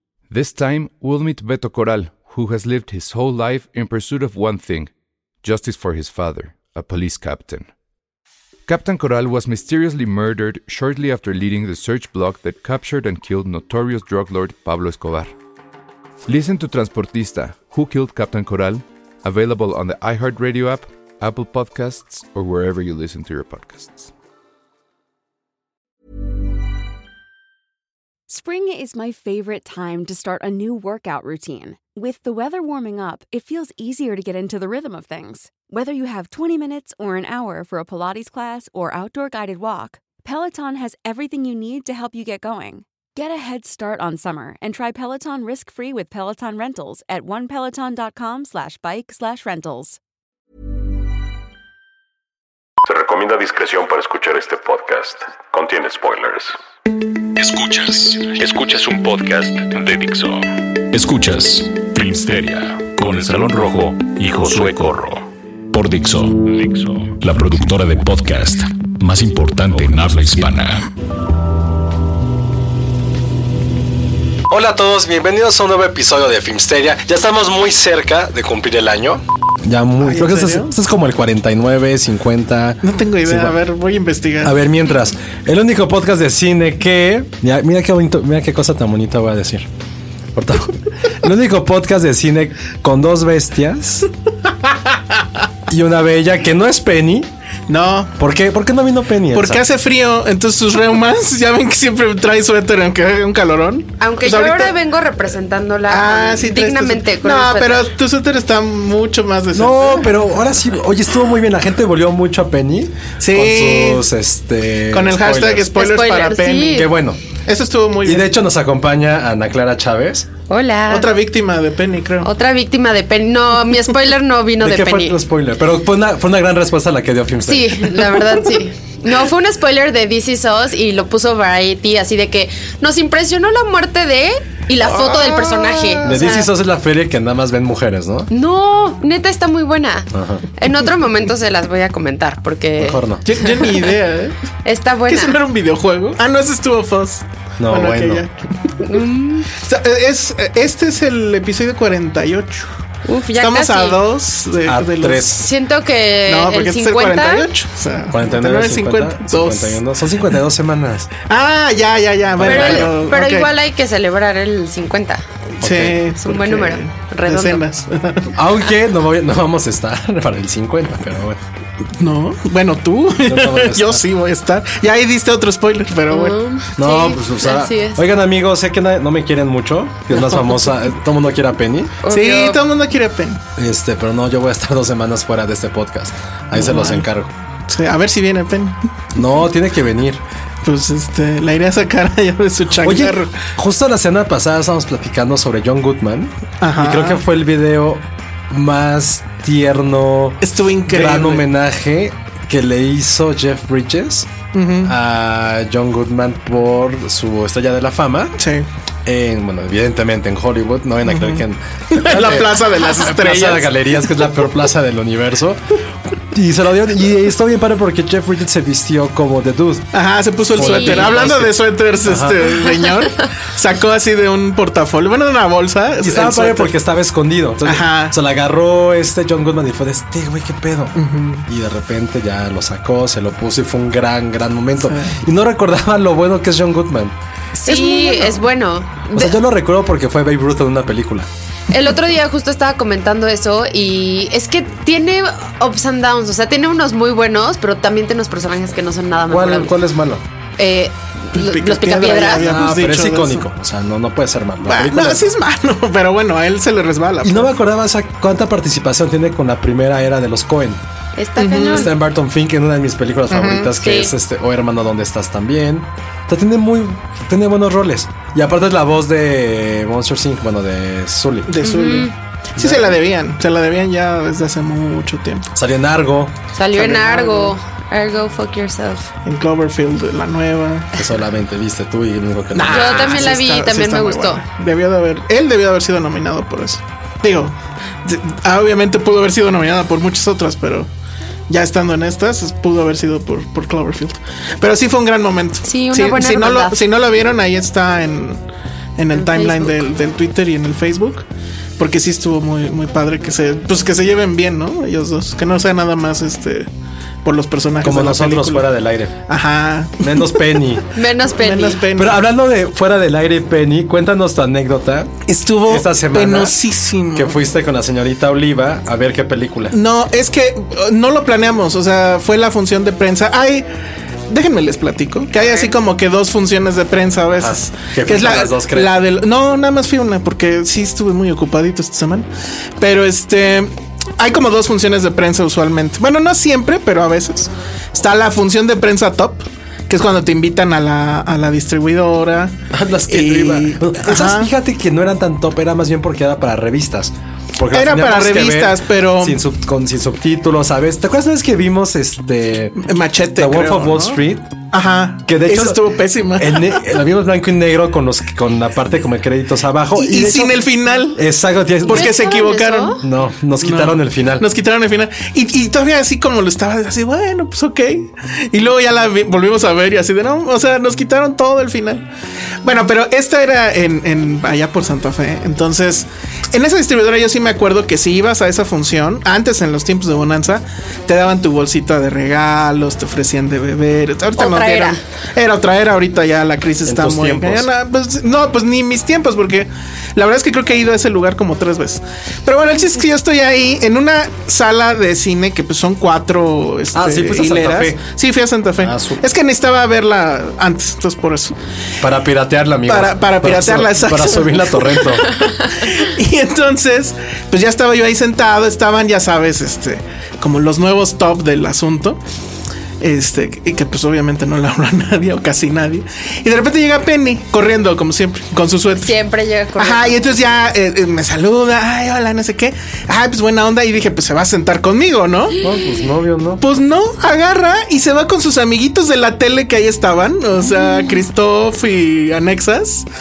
This time, we'll meet Beto Coral, who has lived his whole life in pursuit of one thing justice for his father, a police captain. Captain Coral was mysteriously murdered shortly after leading the search block that captured and killed notorious drug lord Pablo Escobar. Listen to Transportista, Who Killed Captain Coral, available on the iHeartRadio app, Apple Podcasts, or wherever you listen to your podcasts. Spring is my favorite time to start a new workout routine. With the weather warming up, it feels easier to get into the rhythm of things. Whether you have 20 minutes or an hour for a Pilates class or outdoor guided walk, Peloton has everything you need to help you get going. Get a head start on summer and try Peloton risk-free with Peloton Rentals at onepeloton.com slash bike slash rentals. Se recomienda discreción para escuchar este podcast. Contiene spoilers. Escuchas. Escuchas un podcast de Dixo. Escuchas Filmsteria con el Salón Rojo y Josué Corro. Por Dixo. Dixo. La productora de podcast más importante en habla hispana. Hola a todos, bienvenidos a un nuevo episodio de Filmsteria. Ya estamos muy cerca de cumplir el año. Ya muy, creo que ¿en este es, serio? este es como el 49, 50. No tengo idea. Sí, va. a ver, voy a investigar. A ver, mientras, el único podcast de cine que. Ya, mira qué bonito, mira qué cosa tan bonita voy a decir. Ahorita- El único podcast de cine con dos bestias y una bella que no es Penny. No. ¿Por qué? ¿Por qué no vino Penny? Elsa? Porque hace frío, entonces sus reumas, ya ven que siempre trae suéter aunque haga un calorón. Aunque Pues yo ahorita- ahora vengo representándola Ah, con- sí, traes tu dignamente suéter. con No, el suéter. pero tu suéter está mucho más decente. No, pero ahora sí. Oye, estuvo muy bien. La gente volvió mucho a Penny. Sí. Con sus, este. Con el hashtag spoilers. spoilers, para Spoiler, Penny. sí. Qué bueno. Eso estuvo muy Y bien. de hecho nos acompaña Ana Clara Chávez. Hola. Otra víctima de Penny, creo. Ah. Otra víctima de Penny. No, mi spoiler no vino ¿De de, qué Penny. fue tu spoiler? Pero fue una, fue una gran respuesta la que dio Filmstein. Sí, la verdad sí. No, fue un spoiler de This Is Us y lo puso Variety así de que nos impresionó la muerte de y la foto Ah, del personaje. De O sea, DC es la feria que nada más ven mujeres, ¿no? No, neta está muy buena. Ajá. En otro momento se las voy a comentar porque Mejor no. Yo, yo ni idea, ¿eh? está ¿Que buena. eso no era un videojuego? Ah, no, ese estuvo Foz. No, que bueno. ya. O sea, es, este es el episodio 48. Uf, ya Estamos a casi. dos de, A de los- tres. Siento que No, porque Eh, el este es el 50 48. O sea, 49, 50, 52. 51. Son 52 semanas. Ah, ya, ya, ya. Bueno, Pero, bueno, pero ok. igual hay que celebrar el 50. Sí, es un porque buen número, redondo. decenas. Aunque no, voy- no vamos a estar para el 50, pero bueno. no, bueno, tú. no voy a Yo estar. sí voy a estar. Y ahí diste otro spoiler, Mm. pero bueno. No, Sí, pues o sea, así es. Oigan, amigos, sé que na- no me quieren mucho. Que es más famosa. eh, Todo el mundo quiere a Penny. Sí, Obvio. todo el mundo quiere Pen. Este, pero no, yo voy a estar dos semanas fuera de este podcast. Ahí se los encargo. Sí, a ver si viene Pen. No, tiene que venir. Pues este, la iré a sacar allá de su Oye, changarro. justo la semana pasada estábamos platicando sobre John Goodman. Ajá. Y creo que fue el video más tierno, Estuvo increíble. gran homenaje que le hizo Jeff Bridges a John Goodman por su estrella de la fama. Sí. En, bueno, evidentemente en Hollywood, no en aquel que en En la Plaza de las la plaza de Estrellas. galerías, que es la peor plaza del universo. Y se lo dio. Y estuvo bien padre porque Jeff Bridges se vistió como The Dude. Ajá, se puso el Sí. suéter. Hablando de suéteres, este señor sacó así de un portafolio, bueno, de una bolsa. Y estaba el padre suéter. porque estaba escondido. Entonces, Ajá. Se la agarró este John Goodman y fue de este güey, qué pedo. Y de repente ya lo sacó, se lo puso y fue un gran, gran momento. Y no recordaba lo bueno que es John Goodman. Sí, es bueno. O sea, yo lo recuerdo porque fue Babe Ruth en una película. El otro día justo estaba comentando eso y es que tiene ups and downs, o sea, tiene unos muy buenos, pero también tiene unos personajes que no son nada ¿Cuál, memorables. cuál es malo? Eh, lo- Picapiedra, los picapiedra. ya Ah, habíamos pero es dicho de icónico. O sea, no, no puede ser malo. La Bueno, película es- sí es malo, pero bueno, a él se le resbala. Y no me acordaba o sea, cuánta participación tiene con la primera era de los Cohen. Está cañón. Está en Barton Fink en una de mis películas favoritas, que sí. es este Oh hermano, ¿dónde estás también? O sea, tiene muy, tiene buenos roles. Y aparte es la voz de Monster Inc., bueno, de Sully. De su Sí, se la debían. Se la debían ya desde hace mucho tiempo. Salió en Argo, Salió Salió en en Argo. Argo, fuck yourself. En Cloverfield, la nueva. que solamente viste tú y el único que no. Nah. Yo también la vi y Ah, está- también está me muy gustó. buena. Debió de haber. Él debió de haber sido ah, nominado por eso. Digo, de- obviamente pudo haber sido nominada por muchas otras, pero ya estando en estas, pudo haber sido por, por Cloverfield. Pero sí fue un gran momento. Sí, una si, buena si no lo, hermandad. si no lo vieron, ahí está en, en el En timeline Facebook. del, del Twitter y en el Facebook. Porque sí estuvo muy, muy padre que se, pues que se lleven bien, ¿no? Ellos dos. Que no sea nada más este por los personajes. Como de la nosotros película. fuera del aire. Ajá. Menos Penny. Menos Penny. Menos Penny. Pero hablando de fuera del aire, Penny, cuéntanos tu anécdota estuvo esta semana penosísimo. que fuiste con la señorita Oliva a ver qué película. No, es que eh, no lo planeamos, o sea, fue la función de prensa. Hay, déjenme les platico, que hay así como que dos funciones de prensa a veces. Ah, que fuiste a las dos, creo. la del, no, nada más fui una, porque sí estuve muy ocupadito esta semana. Pero este, hay como dos funciones de prensa usualmente. Bueno, no siempre, pero a veces. Está la función de prensa top. Que es cuando te invitan a la, a la distribuidora. A las que Y- yo iba. Esas, Ajá. fíjate que no eran tan top, era más bien porque era para revistas. Porque las Era teníamos para que ver revistas, pero- Sin, sub- con, sin subtítulos, ¿sabes? ¿Te acuerdas la vez que vimos este. Machete, The Wolf creo, of Wall ¿no? Street? Ajá. Ah, Que de hecho. Esa estuvo pésima. el ne- eh, la vimos blanco y negro con, los, con la parte como de créditos abajo. y, y de sin hecho- el final. Exacto, tienes- Porque se ¿Dejaron equivocaron. eso? No, nos quitaron el final. Nos quitaron el final. Y, y todavía así como lo estaba, así, bueno, pues ok. Y luego ya la vi- volvimos a ver y así de no, o sea, nos quitaron todo el final. Bueno, pero esta era en, en- allá por Santa Fe. Entonces, en esa distribuidora yo sí me acuerdo que si ibas a esa función, antes en los tiempos de Bonanza, te daban tu bolsita de regalos, te ofrecían de beber. Ahorita Otra nos dieron- era. era otra era, ahorita ya la crisis En está tus muy tiempos. cañona. Pues, no, pues ni mis tiempos, porque la verdad es que creo que he ido a ese lugar como tres veces. Pero bueno, el chiste es que yo estoy ahí en una sala de cine que pues son cuatro este, Ah, sí, fuiste a Santa hileras. Fe. Sí, fui a Santa Fe. Ah, súper. es que necesitaba verla antes, entonces por eso. Para piratearla, amigos. Para- para piratearla, su- exacto. Para subirla a Torrento. Y entonces, pues ya estaba yo ahí sentado, estaban, ya sabes, este, como los nuevos top del asunto. Este, y que pues obviamente no le habla a nadie o casi nadie. Y de repente llega Penny corriendo, como siempre, con su suéter. Siempre llega con Ajá, y entonces ya eh, eh, me saluda, ay, hola, no sé qué. Ay, pues buena onda. Y dije, pues se va a sentar conmigo, ¿no? No, pues novio, ¿no? Pues no, agarra y se va con sus amiguitos de la tele que ahí estaban, o sea, Mm. Christoph y Anexas.